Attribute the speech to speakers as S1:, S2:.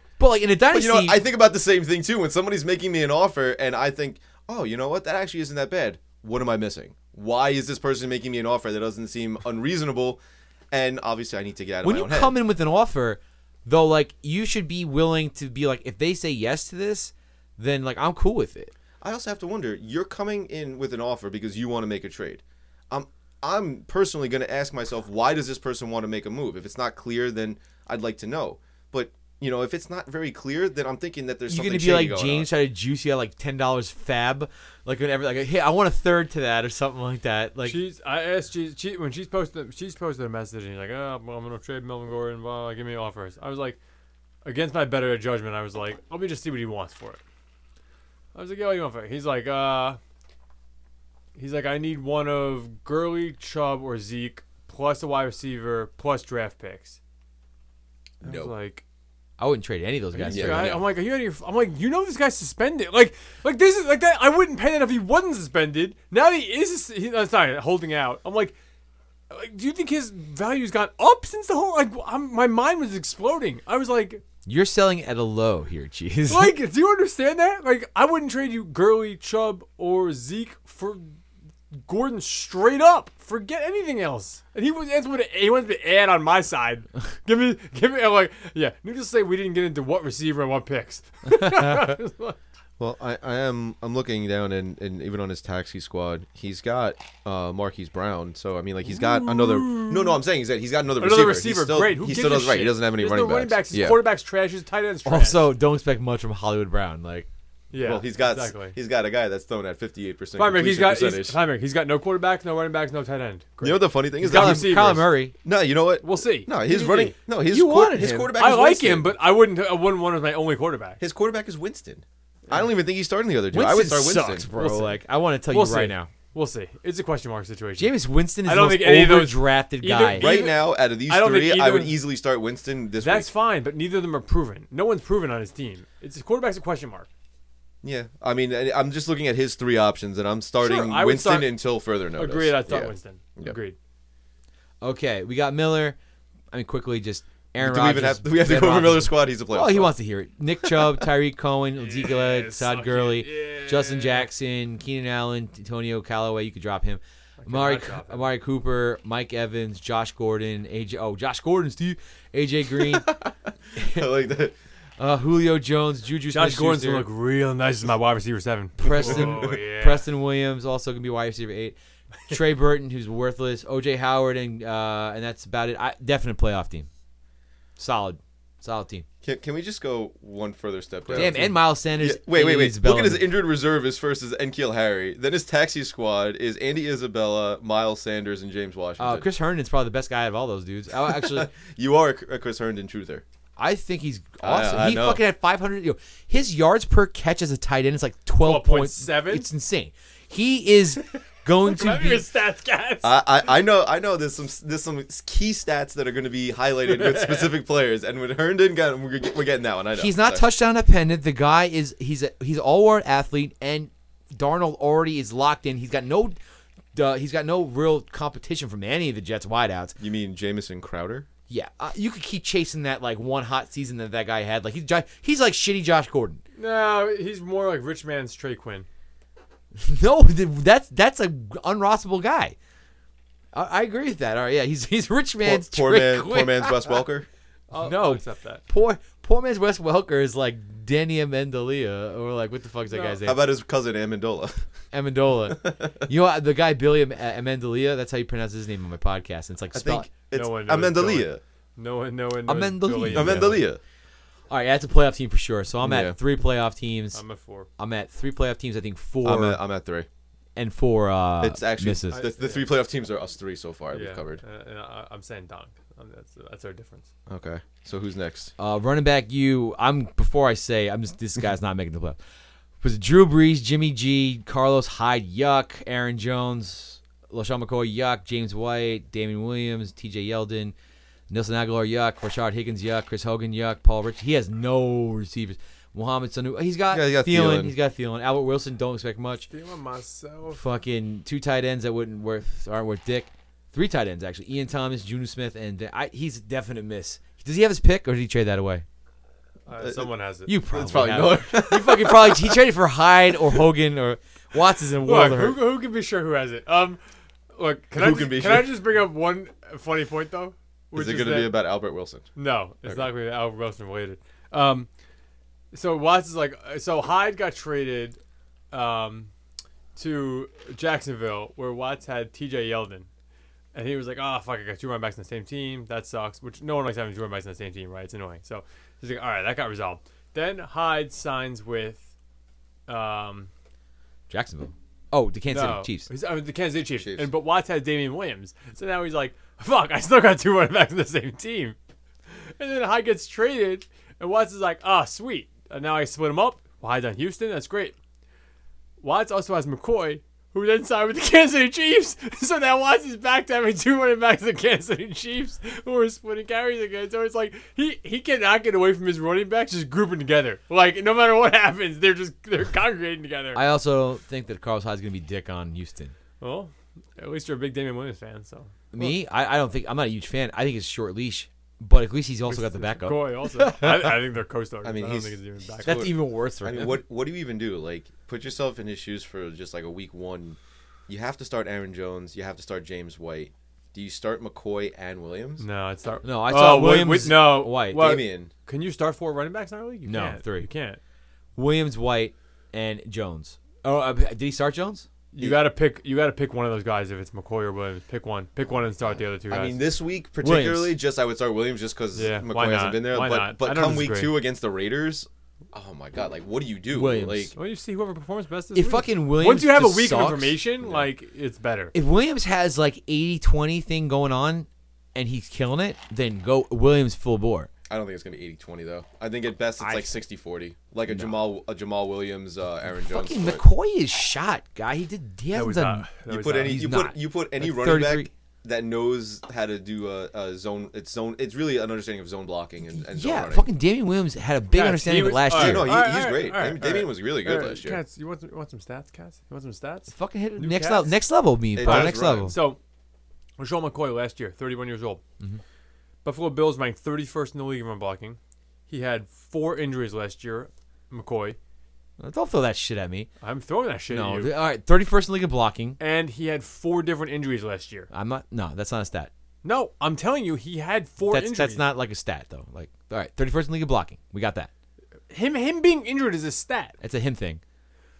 S1: but like in a
S2: But
S1: dynasty,
S2: you know, what? I think about the same thing too. When somebody's making me an offer and I think, oh, you know what, that actually isn't that bad. What am I missing? Why is this person making me an offer that doesn't seem unreasonable? And obviously, I need to get out of
S1: when
S2: my
S1: you
S2: own head.
S1: come in with an offer though like you should be willing to be like if they say yes to this then like i'm cool with it
S2: I also have to wonder. You're coming in with an offer because you want to make a trade. I'm I'm personally going to ask myself, why does this person want to make a move? If it's not clear, then I'd like to know. But you know, if it's not very clear, then I'm thinking that there's
S1: you're
S2: something
S1: gonna be like
S2: shady going on.
S1: james try to juice you out like $10 fab like whenever like hey i want a third to that or something like that like
S3: She's. I asked she, she when she's posted. She's posted a message and you're like, "Oh, well, I'm gonna trade Melvin Gordon. Blah, blah, give me offers." I was like, against my better judgment, I was like, "Let me just see what he wants for it." I was like, "Yo, what do you want for it?" He's like, "Uh." He's like, "I need one of Gurley, Chubb, or Zeke, plus a wide receiver, plus draft picks." I
S2: Nope.
S3: was like,
S1: i wouldn't trade any of those guys
S2: Yeah,
S1: for
S3: Guy-
S1: it.
S2: no.
S3: I'm like, are you out of your? f-" I'm like, you know, this guy's suspended. Like, like this is like that. I wouldn't pay that if he wasn't suspended. Now that he is, sus- he, uh, sorry, holding out. I'm like, like, do you think his value's gone up since the whole? Like, I'm, my mind was exploding. I was like,
S1: you're selling at a low here cheese
S3: like, do you understand that? Like, I wouldn't trade you Gurley, Chubb, or Zeke for Gordon straight up. Forget anything else. And he was that's what he wants to add on my side. give me, give me. I'm like, yeah. Needless to say, we didn't get into what receiver and what picks.
S2: Well, I, I am I'm looking down and, and even on his taxi squad, he's got uh Marquise Brown. So I mean, like he's got another. No, no, I'm saying is that he's got another,
S3: Another receiver,
S2: receiver. He's still,
S3: great. Who
S2: he
S3: gives
S2: still
S3: a
S2: does right. He
S3: shit?
S2: doesn't have any
S3: There's
S2: running
S3: no running backs. His
S2: yeah.
S3: quarterback's trash. His tight end's trash.
S1: also don't expect much from hollywood brown like
S3: yeah.
S2: Well, he's got
S3: exactly.
S2: he's got a guy that's thrown at 58 percent
S3: Feinberg, he's got he's,
S2: percentage.
S3: Feinberg, he's got no quarterbacks, no running backs, no tight end. Great.
S2: you know the funny thing is
S3: got
S2: that
S3: receivers.
S1: Kyler
S2: he's,
S1: murray
S2: no, you know what?
S3: We'll see.
S2: No,
S3: We'll
S2: he's
S3: see.
S2: running. No, his
S1: You
S2: quar-
S1: wanted
S2: his
S1: him.
S2: quarterback.
S3: I
S2: is
S3: like
S2: Winston.
S3: him, but I wouldn't. I wouldn't want him as my only quarterback.
S2: his quarterback is Winston. I don't even think he's starting the other dude. I would start
S1: Winston
S2: Winston.
S1: sucks bro
S3: We'll see.
S1: like i want to tell
S3: We'll
S1: you
S3: see.
S1: right now
S3: We'll see. It's a question mark situation.
S1: James Winston is
S3: I don't
S1: the most
S3: think any of those-
S1: overdrafted
S3: either-
S1: guy.
S2: Right
S3: Even-
S2: now, out of these
S3: I don't
S2: three,
S3: think
S2: I would
S3: either-
S2: easily start Winston this
S3: That's
S2: week.
S3: fine, but neither of them are proven. No one's proven on his team. It's quarterback's a question mark.
S2: Yeah, I mean, I- I'm just looking at his three options, and I'm starting
S3: I would
S2: Winston
S3: start-
S2: until further notice.
S3: Agreed. I thought
S2: Yeah.
S3: Winston.
S2: Yeah.
S3: Agreed.
S1: Okay, we got Miller. I mean, quickly, just Aaron
S2: Do we
S1: Rodgers.
S2: even have, do we have to
S1: Ben
S2: go over
S1: Roethlisberger.
S2: Miller's squad? He's a player.
S1: Oh, he wants to hear it. Nick Chubb, Tyreek Cohen, Ezekiel Elliott,
S3: suck
S1: Todd
S3: it.
S1: Gurley,
S3: Yeah.
S1: Justin Jackson, Keenan Allen, Antonio Callaway. You could drop him. Amari,
S3: cannot drop him.
S1: Amari Cooper, Mike Evans, Josh Gordon, AJ. Oh, Josh Gordon, Steve. AJ Green,
S2: like that.
S1: uh, Julio Jones, Juju
S3: Josh Gordon's
S1: Smith-Schuster,
S3: gonna look real nice as my wide receiver seven.
S1: Preston,
S3: Oh, yeah.
S1: Preston Williams also gonna be wide receiver eight. Trey Burton, who's worthless. OJ Howard, and uh, and that's about it. I, definite playoff team. Solid, solid team.
S2: Can, can we just go one further step down?
S1: Damn, and Miles Sanders.
S2: Yeah, wait, wait,
S1: and
S2: wait.
S1: Isabella.
S2: Look at his injured reserve is first is Enkeel Harry. Then his taxi squad is Andy Isabella, Miles Sanders, and
S3: Oh,
S2: James Washington.
S1: Uh, Chris Herndon's probably the best guy out of all those dudes. I actually,
S2: you are a a Chris Herndon truther.
S1: I think he's awesome.
S2: I- I
S1: he
S2: know.
S1: fucking had 500. Yo, his yards per catch as a tight end is like 12
S3: 12.7?
S1: It's insane. He is going to
S3: Remember
S1: be.
S3: your stats, guys.
S2: I, I, I know I know there's some there's some key stats that are going to be highlighted with specific players, and with Herndon got him, we're, get- we're getting that one. I know
S1: He's not
S2: Sorry.
S1: touchdown dependent. The guy is he's a he's all world athlete and Darnold already is locked in. He's got no, uh, he's got no real competition from any of the Jets wideouts.
S2: You mean Jamison Crowder?
S1: Yeah, uh, you could keep chasing that like one hot season that that guy had. Like he's Jo- he's like shitty Josh Gordon.
S3: No, he's more like rich man's Trey Quinn.
S1: No, th- that's that's a unrossable guy. I, I agree with that. All right, yeah, he's he's rich
S2: Poor,
S1: man's
S2: poor
S1: Trey
S2: man, poor
S1: Quinn.
S2: man's Wes Welker.
S3: I'll,
S1: No.
S3: I'll accept that.
S1: Poor poor man's Wes Welker is like Danny Amendola or like what the fuck's that
S3: No.
S1: guy's name?
S2: How about his cousin Amendola?
S1: Amendola. you know what, the guy Billy Am- uh, Amendola. That's how you pronounce his name on my podcast. And it's like
S2: I
S1: spell.
S2: think it's
S3: No one knows
S2: Amendolia.
S3: No one, no one. knows
S1: Amendola.
S3: Billy
S1: Amen-
S3: Amendola.
S2: Amendolia.
S1: All right, that's a playoff team for sure. So I'm
S2: Yeah.
S1: at three playoff teams.
S3: I'm a four.
S1: I'm at three playoff teams. I think 4
S2: I'm at, I'm at three.
S1: and four. Uh,
S2: It's actually
S1: misses.
S2: the, the three playoff teams are us three so far.
S3: Yeah,
S2: We've covered.
S3: uh, And I, I'm saying Donk. Um, That's that's our difference.
S2: Okay. So who's next?
S1: Uh, running back, you. I'm before I say, I'm just this guy's not making the playoffs. Was it Drew Brees, Jimmy G, Carlos Hyde, yuck, Aaron Jones, LaShawn McCoy, yuck, James White, Damian Williams, T.J. Yeldon, Nelson Aguilar, yuck, Rashard Higgins, yuck, Chris Hogan, yuck, Paul Rich. He has no receivers. Muhammad Sanu, he's got,
S2: Yeah,
S1: Thielen,
S2: he got Thielen.
S1: He's got Thielen. Albert Wilson, don't expect much.
S3: Feeling myself.
S1: Fucking two tight ends that wouldn't worth aren't worth dick. Three tight ends actually. Ian Thomas, Junior Smith, and I, he's a definite miss. Does he have his pick or did he trade that away?
S3: Uh, someone has it.
S1: You probably,
S2: It's probably
S1: have
S2: Miller.
S1: it. You fucking probably he traded for Hyde or Hogan or Watts is in
S3: Look,
S1: Wilder.
S3: who, who can be sure who has it? Um, look, can I
S2: Who
S3: just,
S2: can be
S3: can
S2: sure?
S3: I just bring up one funny point though?
S2: Is
S3: Which
S2: it going to be
S3: that-
S2: about Albert Wilson?
S3: No, it's not going to be Albert Wilson related. Um, so Watts is like, so Hyde got traded, um, to Jacksonville where Watts had T.J. Yeldon, and he was like, oh fuck, I got two running backs on the same team. That sucks. Which no one likes having two running backs on the same team, right? It's annoying. So he's like, all right, that got resolved. Then Hyde signs with, um,
S1: Jacksonville. Oh, the Kansas
S3: no,
S1: City Chiefs.
S3: He's, I mean, the Kansas City Chiefs.
S2: Chiefs.
S3: And but Watts had Damian Williams, so now he's like, "Fuck, I still got two running backs on the same team." And then Hyde gets traded, and Watts is like, "Ah, sweet." And now I split him up. Well, Hyde's on Houston. That's great. Watts also has McCoy, who then signed with the Kansas City Chiefs. So now Watts is back to having two running backs of the Kansas City Chiefs who are splitting carries again. So it's like he he cannot get away from his running backs just grouping together. Like no matter what happens, they're just they're congregating together.
S1: I also don't think that Carlos Hyde's gonna be dick on Houston.
S3: Well, at least you're a big Damian Williams fan, so.
S1: Me, I, I don't think I'm not a huge fan. I think it's short leash, but at least he's also got the backup.
S3: Coy also. I, I think they're co-stars.
S2: I
S3: I
S2: mean,
S3: mean, I don't
S2: he's-
S3: think it's even back.
S1: That's even worse for
S2: I mean,
S1: him.
S2: what what do you even do? Like, put yourself in his shoes for just like a week one. You have to start Aaron Jones. You have to start James White. Do you start McCoy and Williams?
S3: no, I'd start.
S1: No, I saw
S3: Oh, wait,
S1: Williams,
S3: wait, no,
S1: White.
S3: Well,
S2: Damien.
S3: can you start four running backs in our league? You
S1: No,
S3: can't.
S1: three.
S3: You can't.
S1: Williams, White, and Jones. Oh, uh, did he start Jones?
S3: You gotta pick. You gotta pick one of those guys. If it's McCoy or Williams, pick one. Pick one and start the other two guys.
S2: I mean, this week particularly, just I would start Williams just because
S3: Yeah, why
S2: McCoy hasn't
S3: not?
S2: been there.
S3: Why
S2: but
S3: not? I
S2: but
S3: don't
S2: come week
S3: disagree.
S2: two against the Raiders, oh my god! Like, what do you do?
S1: Williams.
S2: Like,
S3: well, you see whoever performs best. This
S1: If
S3: week.
S1: fucking Williams
S3: once you have a
S1: just
S3: week
S1: sucks-
S3: of information, like it's better.
S1: if Williams has like 80-20 thing going on and he's killing it, then go Williams full bore.
S2: I don't think it's gonna be 80-20 though. I think at best it's like 60-40. like a Jamal a Jamal Williams, uh, Aaron Jones.
S1: Fucking
S2: split.
S1: McCoy is shot, guy. He did. He
S3: No,
S1: hasn't
S3: he's
S1: done.
S3: not. No,
S2: you
S3: he's
S2: put
S3: not.
S2: any
S1: He's
S2: you
S1: not.
S2: put you put any
S1: Like
S2: running
S1: 33.
S2: back that knows how to do a, a zone. It's zone. It's really an understanding of zone blocking and, and zone
S1: yeah,
S2: running.
S1: fucking Damian Williams had a big
S3: Cats,
S1: understanding
S3: he
S1: of it
S3: was- oh,
S1: last
S3: all right,
S1: year.
S2: no, he-
S3: all
S2: he's
S3: all
S2: great.
S3: all
S2: I mean, Damien was really good
S3: all
S2: last year.
S3: Cats, you want some, you want some stats, Cats? You want some stats?
S1: Fucking hit it
S3: New
S1: next
S3: cats.
S1: level. Next level, me,
S2: It
S1: bro.
S2: does
S1: Next
S2: run.
S1: level.
S3: So, Rashawn McCoy last year, 31 years old.
S1: Mm-hmm.
S3: Buffalo Bills ranked 31st in the league in run blocking. He had four injuries last year. McCoy,
S1: Don't throw that shit at me.
S3: I'm throwing that shit
S1: No.
S3: at
S1: th-
S3: you.
S1: All right. Thirty first in the league in blocking.
S3: And he had four different injuries last year.
S1: I'm not. No, that's not a stat.
S3: No, I'm telling you, he had four
S1: That's
S3: injuries.
S1: that's not like a stat though. Like all right, thirty first in the league in blocking. We got that.
S3: him. Him being injured is a stat.
S1: That's a him thing.